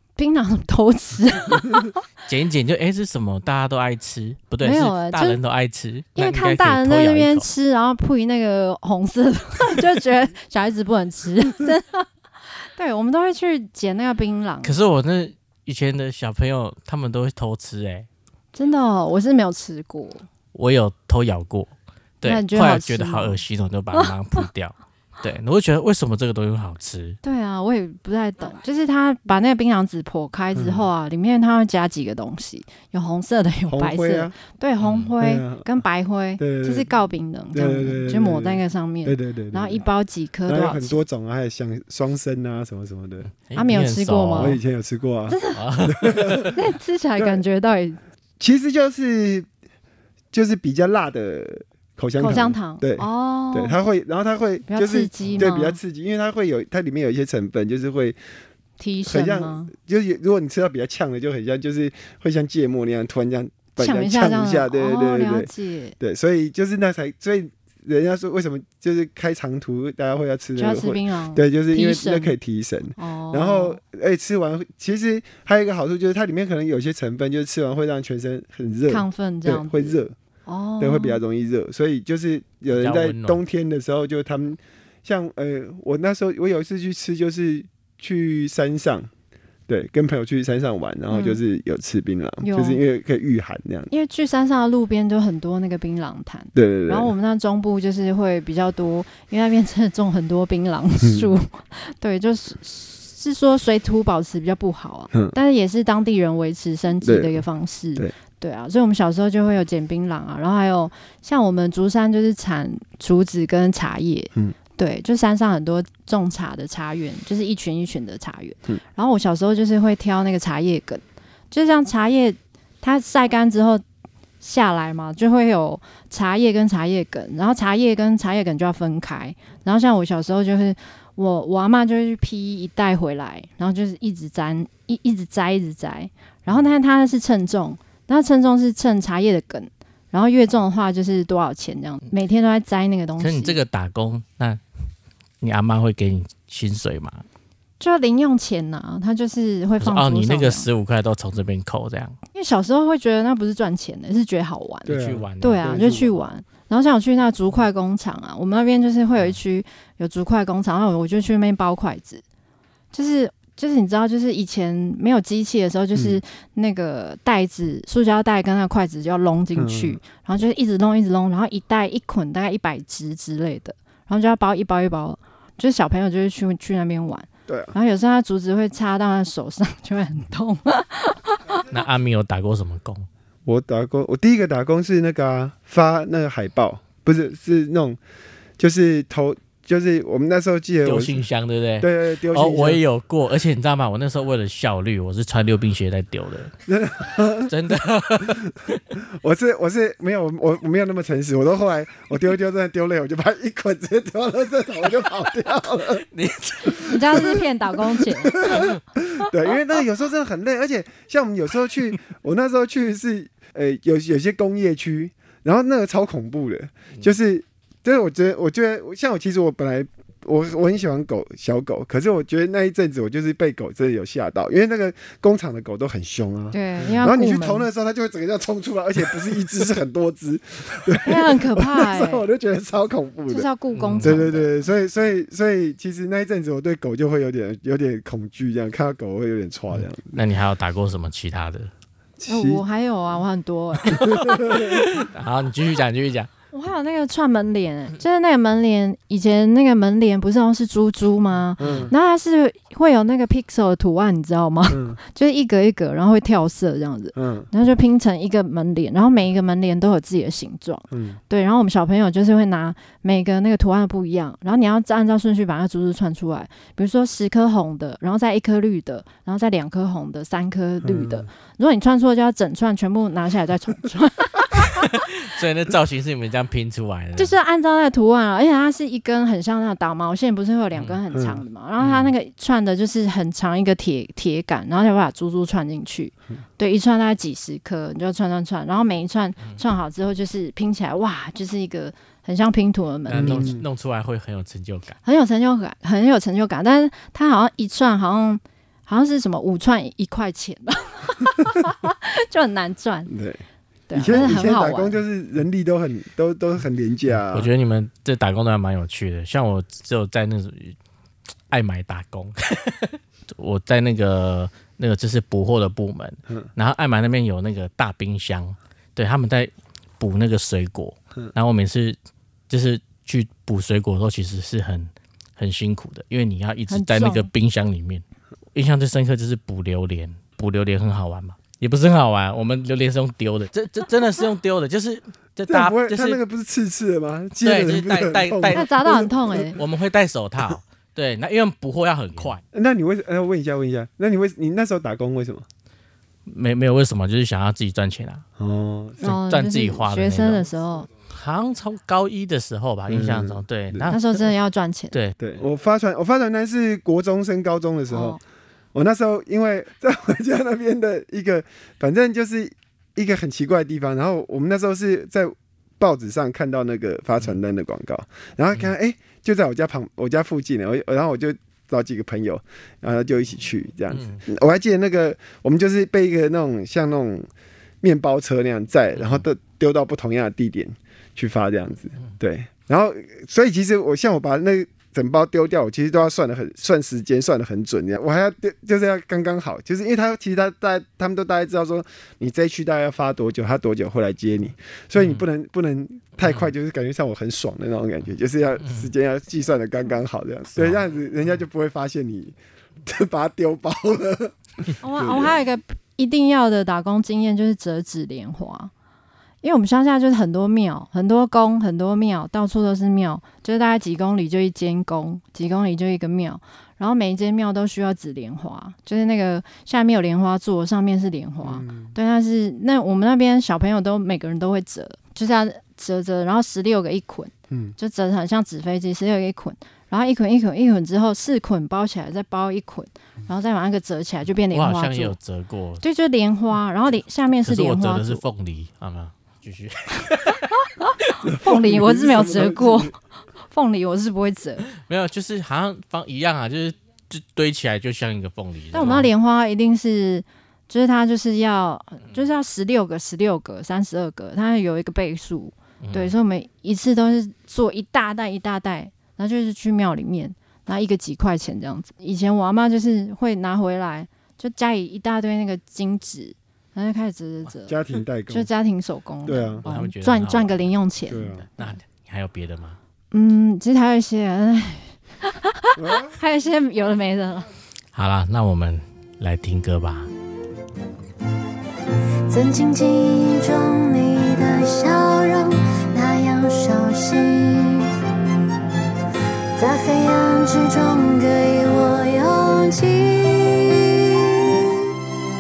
槟榔偷吃？剪一剪就哎、是什么？大家都爱吃，不对，没有欸是大就人都爱吃。因那为应该看可以大人偷在咬那一边口吃，然后配那个红色的， 就觉得小孩子不能 吃，真的。对，我们都会去捡那个槟榔可，是我那以前的小朋友他们都会偷吃哎、真的、哦，我是没有吃过。我有偷咬过，对那你，觉得后来好觉吃得好吗恶心，我哦就把它马上吐掉。对，我就觉得为什么这个东西好吃？对啊，我也不太懂，就是他把那个槟榔纸剖开之后啊，里面他会加几个东西，有红色的，有 嗯红白色灰的，啊，对，红嗯灰对啊跟白灰，对对对就是告槟榔这对样对对子，对就抹在对那个上面对，对对，对然后一包几颗然多后有少很钱？多种啊，还有像双生啊什么什么的，诶啊没有你很吃过熟吗哦我以前有吃过啊。那 吃起来感觉到底其实就是就是比较辣的口香口香糖，糖对哦，对，它会，然后它会比较就刺是激对吗比较刺激，因为它会有它里面有一些成分，就是会提神很像吗？就是有如果你吃到比较呛的，就很像就是会像芥末那样突然这样把抢人一家下呛这样一子下，对对哦、对了对解，对，所以就是那才所以人家说为什么就是开长途大家会要吃就那要个吃会，槟榔，，对，就是因为提神那可以提神。哦，然后，哎、吃完其实还有一个好处就是它里面可能有些成分，就是吃完会让全身很热，亢奋这对，样会子热，哦，对，会比较容易热，所以就是有人比较在温暖冬天的时候，就他们像呃，我那时候我有一次去吃，就是去山上，对，跟朋友去山上玩，然后就是有吃槟榔，嗯有就是因为可以御寒那样。因为去山上的路边就很多那个槟榔摊，对对对，然后我们那中部就是会比较多，因为那边真的种很多槟榔树，嗯 对，就是是说水土保持比较不好啊，嗯但是也是当地人维持生计的一个方式。对对啊，所以我们小时候就会有捡槟榔啊，然后还有像我们竹山就是产竹子跟茶叶，嗯对，就山上很多种茶的茶园，就是一群一群的茶园。嗯然后我小时候就是会挑那个茶叶梗，就像茶叶它晒干之后下来嘛，就会有茶叶跟茶叶梗，然后茶叶跟茶叶梗就要分开。然后像我小时候就是我我阿妈就会去批一袋回来，然后就是一直粘一一直摘一直摘，然后但是它是称重，那称重是称茶叶的梗，然后越重的话就是多少钱这样，每天都在摘那个东可是西。你这个打工，那你阿妈会给你薪水吗？就零用钱呐、他就是会她说放哦，桌你那上个的十五块都从这边扣，这样啊因为小时候会觉得那不是赚钱的，是觉得好玩。对啊你去玩。对啊，对就去去玩。然后像我去那竹筷工厂啊，我们那边就是会有一嗯区有竹筷工厂，然后我就去那边包筷子，就是。就是你知道，就是以前没有机器的时候，就是嗯那个袋子、塑胶袋跟那个筷子就要弄进去，嗯然后就是一直弄，一直弄，然后一袋一捆大概一百只之类的，然后就要包一包一包，就是小朋友就是去去那边玩，对啊，然后有时候他竹子会插到他手上， 就会很痛。那阿咪有打过什么工？我打工，我第一个打工是那个啊、发那个海报，不是是那种就是投，就是我们那时候记得丢我信箱，对不对？对对对丢哦，信箱我也有过，而且你知道吗？我那时候为了效率，我是穿溜冰鞋在丢的， 真的。我是我是没有我我没有那么诚实，我都后来我丢一丢真的丢累，我就把一捆直接丢到垃圾桶，我就跑掉了。你知道这是骗打工钱， 对，因为那个有时候真的很累，而且像我们有时候去，我那时候去是呃有有些工业区，然后那个超恐怖的，嗯就是就是我觉得我觉得像我其实我本来。我我很喜欢狗，小狗，可是我觉得那一阵子我就是被狗真的有吓到，因为那个工厂的狗都很凶啊。对，因为要然后你顾去门投那，个时候，它就会整个这样冲出来，而且不是一只，是很多只， 因为很可怕 哎、所 以我就觉得超恐怖就是的。要雇工嗯厂对的、哎对对，所以所以所以，其实那一阵子我对狗就会有点有点恐惧，这样看到狗我会有点歘这样。那你还有打过什么其他的？哎其我还有啊，我很多、欸，好，你继续讲，继续讲。 我还有那个串门帘、欸，就是那个门帘，以前那个门帘不是都是珠珠吗？嗯然后它是会有那个 pixel 的图案，你知道吗？ 嗯就是一格一格，然后会跳色这样子，嗯然后就拼成一个门帘，然后每一个门帘都有自己的形状。嗯，对，然后我们小朋友就是会拿每个那个图案不一样，然后你要按照顺序把那珠珠串出来，比如说十颗红的，然后再一颗绿的，然后再两颗红的，三颗绿的。如果你串错，了，就要整串全部拿下来再重串，所以那造型是你们这样拼出来的，就是按照那个图案啊。而且它是一根很像那个导毛线，不是会有两根很长的嘛？然后它那个串的就是很长一个铁铁杆，然后再把珠珠串进去。对，一串大概几十颗，你就串串串，然后每一串串好之后，就是拼起来，哇，就是一个很像拼图的门那帘。弄嗯弄出来会很有成就感。很有成就感，很有成就感。但是它好像一串好像好像是什么五串一块钱吧， 就很难赚。对。对、以啊，但前是以前很好打工玩。就是人力都很都都很廉价啊。我觉得你们这打工都还蛮有趣的，像我只有在那种爱买打工， 我在那个那个就是补货的部门，然后爱买那边有那个大冰箱，对，他们在补那个水果，然后我每次就是去补水果的时候，其实是很很辛苦的，因为你要一直很在那重个冰箱里面。印象最深刻就是补榴莲，补榴莲很好玩嘛。也不是很好玩，我们榴莲是用丢的，这这真的是用丢的，就是这这样大不会，就他是那个不是刺刺的吗？接的人不就是带很痛吗带那砸到很痛哎、我们会戴手套， 对，那因为补货要很快，那你为什？哎，问一下问一下，那你为你那时候打工为什么？没没有为什么，就是想要自己赚钱啊。哦，然后 赚自己花的哦学那生的种时 候，好像从高一的时候吧，印象中，对，嗯那那时候真的要赚钱。对，对我发传我发传单是国中升高中的时候，哦 我那时候因为在我家那边的一个，反正就是一个很奇怪的地方。然后我们那时候是在报纸上看到那个发传单的广告，然后看哎、诶就在我家旁，我家附近的，我然后我就找几个朋友，然后就一起去这样子。我还记得那个，我们就是被一个那种像那种面包车那样载，然后都丢到不同样的地点去发这样子，对。然后，所以其实我像我把那整包丢掉，我其实都要算的很算时间，算的很准。这样我还要丢，就是要刚刚好，就是因为他其实他大概他们都大概知道说你这一区大概要发多久，他多久会来接你，所以你不能、不能太快，就是感觉像我很爽的那种感觉，就是要时间要计算的刚刚好这样，所以这样子人家就不会发现你 就把它丢包了。我哦我还有一个一定要的打工经验就是折纸莲花，因为我们乡下就是很多庙、很多宫、很多庙，到处都是庙，就是大概几公里就一间宫，几公里就一个庙，然后每一间庙都需要纸莲花，就是那个下面有莲花座，上面是莲花，对，但是那我们那边小朋友都每个人都会折，就是要折折，然后十六个一捆，嗯，就折得很像纸飞机，十六个一捆。然后一捆一捆一捆之后，四捆包起来，再包一捆，然后再把那个折起来，就变莲我花好座。像也有折过，对，就是莲花，然后莲下面可是我莲折花的是组，凤梨，好吗？继续， 凤梨我是没有折过什么东西，凤梨我是不会折，没有，就是好像方一样啊，就是就堆起来就像一个凤梨。但我们那莲花一定是，就是它就是要就是要十六个、十六个、三十二个，它有一个倍数，嗯对，所以我们一次都是做一大袋一大袋，然后就是去庙里面拿一个几块钱这样子。以前我阿妈就是会拿回来，就家里一大堆那个金纸，然后就开始折折折，家庭代就工，家庭手工，对啊他们觉得很赚好赚个零用钱。对啊。那你还有别的吗？嗯，其实还有一些，唉啊 还有一些有的没的。好啦，那我们来听歌吧。曾经记忆中你的笑容那样熟悉，在黑暗之中给我勇气。